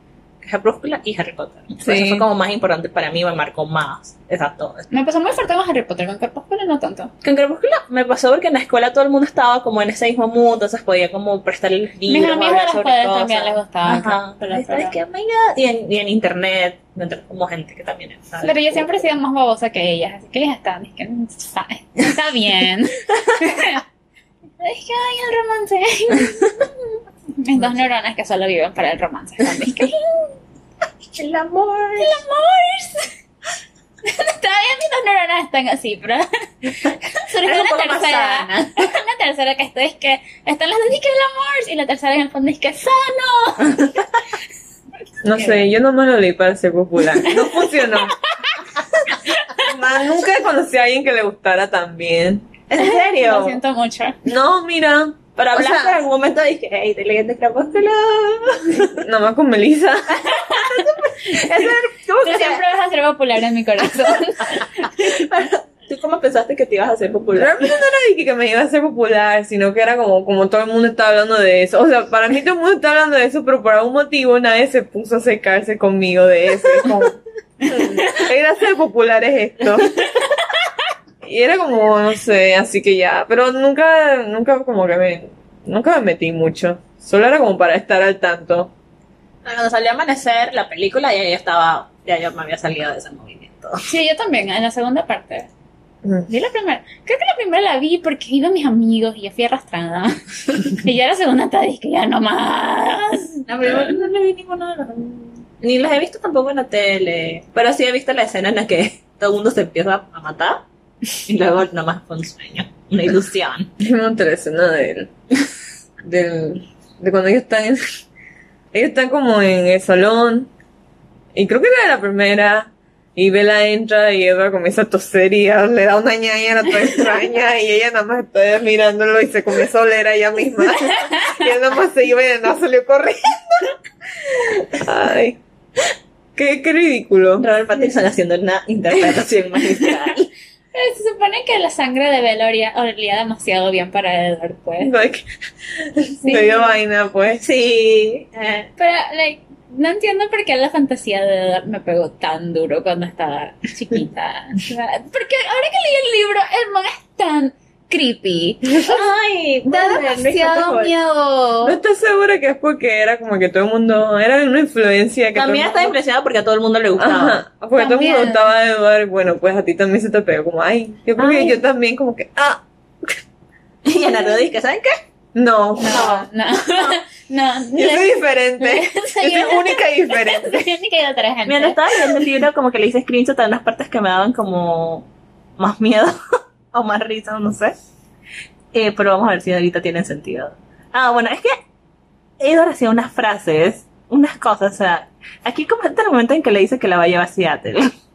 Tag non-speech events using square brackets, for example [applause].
Crepúsculo y Harry Potter. Sí. Eso fue como más importante para mí, me marcó más. Exacto. Me pasó pues muy fuerte con Harry Potter, con Crepúsculo no tanto. Con Crepúsculo me pasó porque en la escuela todo el mundo estaba como en ese mismo mood, entonces podía como prestarle los libros. Mis amigos de hablar los sobre padres cosas. también les gustaba. Ajá. Pero- Ahí está, pero- es que, oh my God. Y, en, y en internet, me entré como gente que también está. Pero yo siempre he sido más babosa que ellas, así que ellas están, es que no sabe, está [laughs] bien. es que hay el romance. Mis dos neuronas que solo viven para el romance. están, Es que el El amor. amor. Está bien, mis dos neuronas están así, pero. [laughs] Sobre Eres todo un poco la más tercera. [laughs] sana. La tercera que estoy es que están las dos es que el amor y la tercera en el fondo es que sano. No sé, yo nomás lo leí para ser popular. No [laughs] funcionó. Ma, nunca conocí a alguien que le gustara tan bien. ¿En Lo serio? siento [laughs] mucho. No, mira. Pero O hablaste sea, en algún momento dije, hey, te leyendo Crepúsculo. nomás con Melissa. Eso era- ¿cómo Tú que- siempre vas a ser popular en mi corazón. [laughs] ¿Tú cómo pensaste que te ibas a hacer popular? Realmente no era de que, que me iba a hacer popular, sino que era como, como todo el mundo estaba hablando de eso. O sea, para mí todo el mundo está hablando de eso, pero por algún motivo nadie se puso a secarse conmigo de eso. Es como, "Hmm, era ser popular es esto. Y era como, no sé, así que ya. Pero nunca, nunca como que me, nunca me metí mucho. Solo era como para estar al tanto. Cuando salió Amanecer, la película, ya yo estaba, ya yo me había salido de ese movimiento. Sí, yo también, en la segunda parte. Vi la primera. Creo que la primera la vi porque iban mis amigos y yo [laughs] fui arrastrada. y ya la segunda estaba que ya no más. No, pero no le vi ninguna de las- Ni las he visto tampoco en la tele. Pero sí he visto la escena en la que [laughs] todo el mundo se empieza a matar. Y luego nada más fue un sueño, una ilusión. Yo me enteré escena del, del, de cuando ellos están en- ellos están como en el salón y creo que era la primera y Bella entra y Eva comienza a toser y a- le da una ñaña a la toda extraña y ella nada más está mirándolo y se comienza a oler a ella misma y él nada más se iba y de nada salió corriendo ay qué, qué ridículo Robert Pattinson haciendo una [laughs] interpretación magistral. Pero se supone que la sangre de Bella olía, olía demasiado bien para Edward, pues. like, me dio vaina pues Sí. eh, Pero, like, no entiendo por qué la fantasía de Edward me pegó tan duro cuando estaba [laughs] chiquita. O sea, Porque ahora que leí el libro, el man es tan creepy. Ay, Da bueno, Luis, por demasiado favor. miedo. No estoy segura que es porque era como que todo el mundo. Era una influencia que. También todo estaba el mundo, impresionada porque a todo el mundo le gustaba. Ajá, porque todo el También. mundo estaba de Eduardo. Bueno, pues a ti también se te pegó. Como, ay. Yo creo Ay. que yo también, como que. Ah, [laughs] Y a Naruto dije, ¿saben qué? no. No, no, [laughs] no. Yo Le- soy diferente. yo Soy soy una- única [laughs] y diferente. Yo ni que otra gente. Mientras estaba leyendo el libro, como que le hice screenshot a unas partes que me daban como más miedo [laughs] o más risa, no sé. Eh, pero vamos a ver si ahorita tienen sentido. Ah, bueno, es que Edward hacía unas frases, unas cosas, o sea, aquí comenta el momento en que le dice que la va a llevar a Seattle. [laughs]